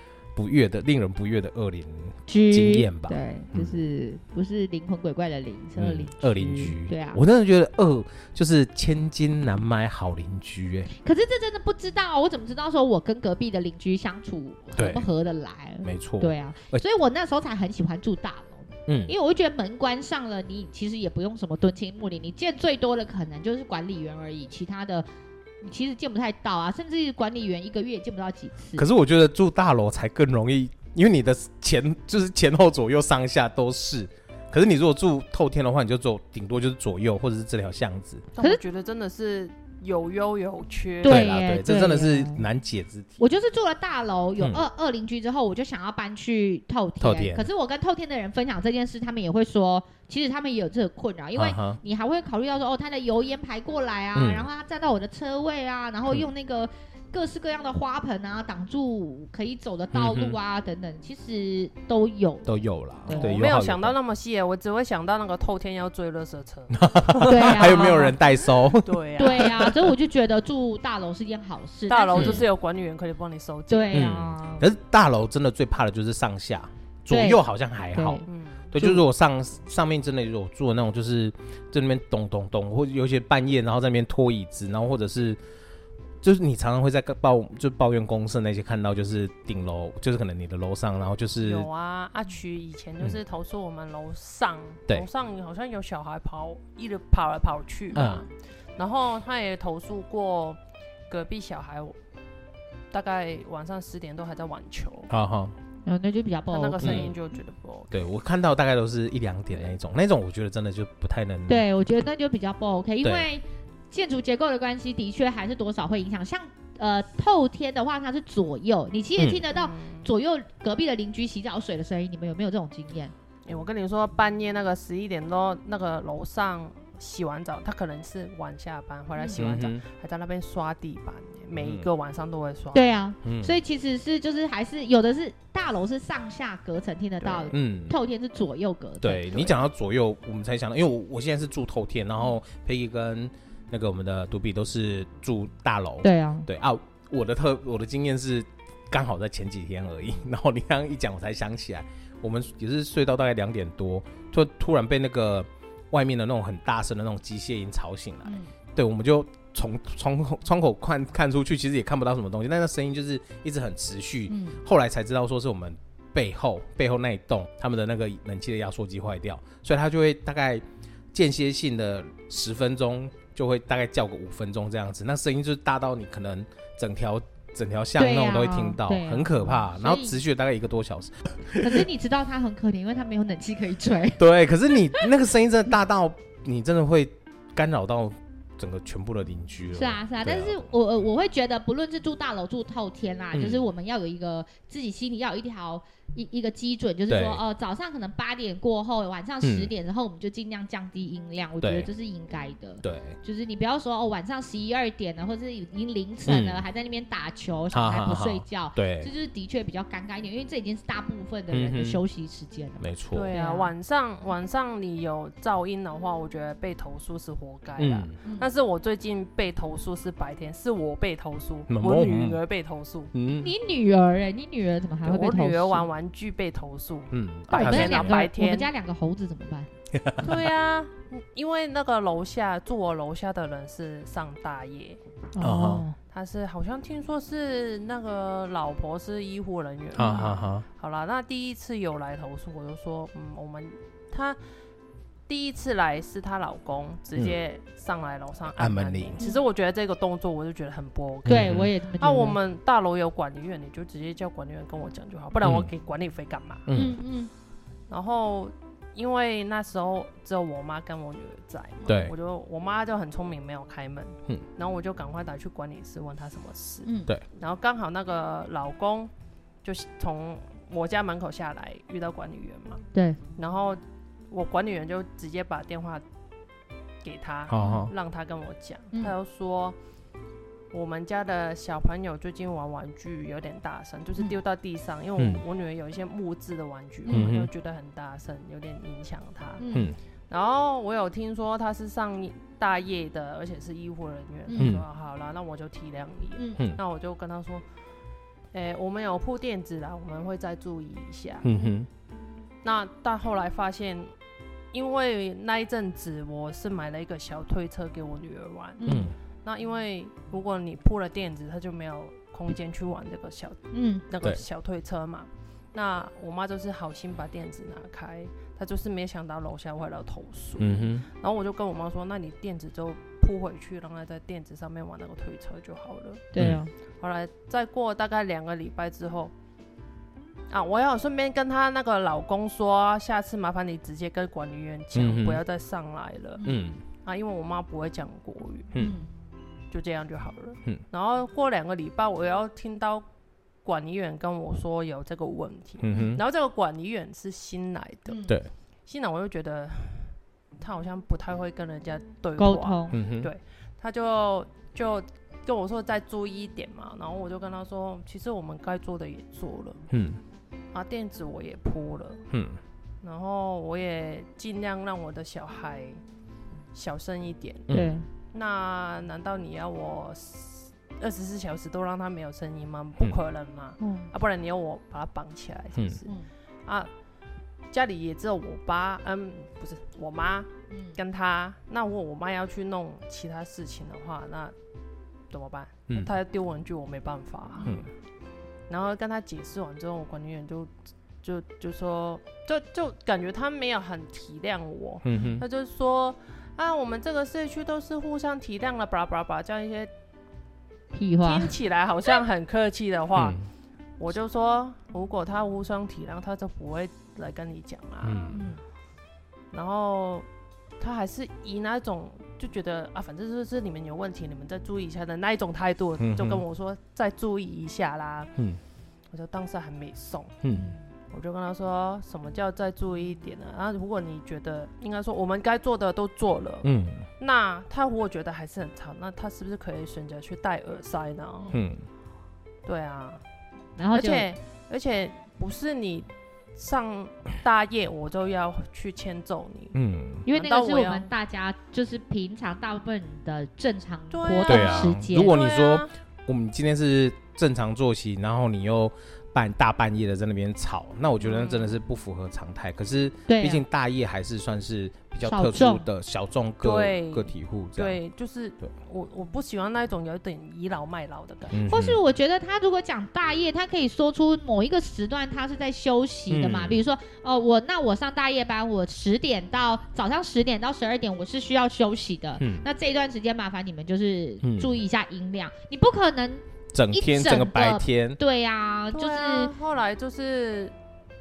不悦的、令人不悦的恶灵。是经验吧对，就嗯是不是灵魂鬼怪的灵，是恶嗯邻恶邻居，对啊，我真的觉得恶就是千金难买好邻居、哎，可是这真的不知道，我怎么知道说我跟隔壁的邻居相处合对不合得来？没错，，哎对啊，而所以我那时候才很喜欢住大楼，嗯，因为我会觉得门关上了，你其实也不用什么敦亲睦邻，你见最多的可能就是管理员而已，其他的你其实见不太到啊，甚至管理员一个月也见不到几次。可是我觉得住大楼才更容易，因为你的前就是前后左右上下都是。可是你如果住透天的话，你就走顶多就是左右或者是这条巷子。但我觉得真的是有优有缺。对啦，耶对，这对真的是耶难解之题。我就是住了大楼，有嗯二二邻居之后，我就想要搬去透天。透天可是我跟透天的人分享这件事，他们也会说，其实他们也有这个困扰，因为啊哈你还会考虑到说，哦，他的油烟排过来啊，嗯然后他站到我的车位啊，然后用那个各式各样的花盆啊挡住可以走的道路嗯啊、等等，其实都有。都有啦，对对，我没好有想到坏那么细耶，我只会想到那个透天要追垃圾 车。对啊，还有没有人？代收？ 对呀、对啊，所以我就觉得住大楼是件好事。大楼但嗯就是有管理员可以帮你收集。对啊，可是大楼真的最怕的就是上下，左对右好像还好对。嗯，对，就就是我上上面真的有住的那种，就是在那边咚咚咚，或者有一些半夜然后在那边拖椅子，然后或者是就是你常常会在跟抱就抱怨公社那些看到，就是顶楼就是可能你的楼上，然后就是嗯有啊，阿曲以前就是投诉我们楼上，对楼上好像有小孩跑，一直跑来跑去嘛。嗯然后他也投诉过隔壁小孩，大概晚上十点都还在玩球，啊哈，然后那就比较不他 OK。那个声嗯音就觉得不 OK。对我看到大概都是一两点那种，那种我觉得真的就不太能，嗯对，我觉得那就比较不 OK，因对为建筑结构的关系，的确还是多少会影响。像呃透天的话，它是左右，你其实嗯听得到嗯左右隔壁的邻居洗澡水的声音，你们有没有这种经验？欸我跟你说，半夜那个十一点多，那个楼上洗完澡，他可能是晚下班回来洗完嗯澡，哼，还在那边刷地板，每一个晚上都会刷。对啊，嗯所以其实是就是还是有的是大楼是上下隔层听得到，嗯。透天是左右隔层。对你讲到左右，我们才想到，因为我我现在是住透天，然后嗯佩奇跟那个我们的杜比都是住大楼，对啊，对啊，我的特我的经验是刚好在前几天而已。 然后你刚刚一讲，我才想起来，我们也是睡到大概两点多，突突然被那个外面的那种很大声的那种机械音吵醒了。嗯，对，我们就从窗口窗口看看出去，其实也看不到什么东西，但那声音就是一直很持续。嗯后来才知道说是我们背后背后那一栋他们的那个冷气的压缩机坏掉，所以它就会大概间歇性的十分钟就会大概叫个五分钟这样子，那声音就是大到你可能整条整条巷对啊弄都会听到，对啊很可怕。所以然后持续了大概一个多小时。可是你知道他很可怜，因为他没有冷气可以吹。对，可是你那个声音真的大到，你真的会干扰到整个全部的邻居了。是啊，是啊，对但是我呃我会觉得，不论是住大楼住透天啦，嗯就是我们要有一个自己心里要有一条一一个基准，就是对说，哦、早上可能八点过后，晚上嗯十点之后，我们就尽量降低音量，我觉得对这是应该的。对，就是你不要说哦，晚上十一二点了，或者是已经凌晨了，嗯还在那边打球，好还好不好睡觉，这对，就是的确比较尴尬一点，因为这已经是大部分的人的嗯哼休息时间了。没错。对对啊啊，晚上晚上你有噪音的话，我觉得被投诉是活该的。嗯嗯但是我最近被投诉是白天，是我被投诉，嗯我女儿被投诉，嗯你女儿哎、你女儿怎么还会被我投诉？女儿玩玩具被投诉。嗯，那我白们家天啊两个，白我们天家两个猴子怎么办？对啊，因为那个楼下住我楼下的人是上大夜，哦，他是好像听说是那个老婆是医护人员。啊哈哈，好啦，那第一次有来投诉，我就说，嗯，我们他第一次来是她老公直接上来楼上按门门铃其实我觉得这个动作我就觉得很不 OK。对嗯我也这么觉得。那、啊我们大楼有管理员，你就直接叫管理员跟我讲就好，不然我嗯给管理费干嘛？嗯，嗯嗯，然后因为那时候只有我妈跟我女儿在嘛，对我就我妈就很聪明，没有开门，嗯然后我就赶快打去管理室问她什么事，嗯对然后刚好那个老公就是从我家门口下来，遇到管理员嘛，对，然后我管理员就直接把电话给他，好好，让他跟我讲，嗯他就说。我们家的小朋友最近玩玩具有点大声，就是嗯丢到地上，因为嗯我我女儿有一些木质的玩具嘛，嗯哼就觉得很大声，有点影响她。嗯嗯然后我有听说她是上大夜的，而且是医护人员，嗯我说好啦，那我就体谅你。嗯嗯那我就跟她说，诶、我们有铺垫子啦，我们会再注意一下。嗯哼，那但后来发现，因为那一阵子我是买了一个小推车给我女儿玩，嗯嗯那因为如果你铺了垫子，它就没有空间去玩这个小嗯那个对小推车嘛。那我妈就是好心把垫子拿开，她就是没想到楼下会来投诉。嗯哼，然后我就跟我妈说：“那你垫子就铺回去，让她在垫子上面玩那个推车就好了。对啊，”后来再过大概两个礼拜之后，啊，我要顺便跟她那个老公说，下次麻烦你直接跟管理员讲，嗯哼不要再上来了嗯啊，因为我妈不会讲国语。嗯就这样就好了。嗯然后过两个礼拜，我要听到管理员跟我说有这个问题，嗯哼，然后这个管理员是新来的，嗯，对新来我就觉得他好像不太会跟人家对沟话，通，嗯哼，对他就就跟我说再注意一点嘛，然后我就跟他说，其实我们该做的也做了，嗯啊，垫子我也铺了，嗯然后我也尽量让我的小孩小声一点。嗯对，那难道你要我二十四小时都让他没有声音吗？不可能嘛！嗯啊，不然你要我把他绑起来，是不是？嗯啊，家里也只有我爸，嗯，不是我妈嗯，跟他。那我我妈要去弄其他事情的话，那怎么办？嗯他要丢文具，我没办法啊、嗯然后跟他解释完之后，我管理员就就就说，就就感觉他没有很体谅我，嗯他哼，就说啊，我们这个社区都是互相体谅了，巴拉巴拉巴拉，这样一些屁话听，起来好像很客气的话，嗯我就说，如果他互相体谅，他就不会来跟你讲啊。嗯嗯然后他还是以那种就觉得啊，反正就是你们有问题，你们再注意一下的那一种态度，嗯哼就跟我说再注意一下啦。嗯我就当时还没送。嗯我就跟他说，什么叫再注意一点呢、啊？如果你觉得应该说我们该做的都做了，嗯那他如果觉得还是很吵，那他是不是可以选择去戴耳塞呢？嗯对啊，然后而就且而且不是你上大夜我就要去迁就你，嗯，因为那难个道是我我要们大家就是平常大部分的正常对活啊动对啊时间，如果你对啊说我们今天是正常作息，然后你又半大半夜的在那边吵，那我觉得那真的是不符合常态。可是对啊毕竟大业还是算是比较小特殊众的小众个对个体户这样。对，就是对我我不喜欢那一种有点倚老卖老的感觉。嗯哼或是我觉得他如果讲大夜，他可以说出某一个时段他是在休息的嘛，嗯比如说哦，我那我上大夜班，我十点到早上十点到十二点我是需要休息的，嗯那这一段时间麻烦你们就是嗯注意一下音量，你不可能整天一整整个个白天，对呀、啊，就对啊是后来就是，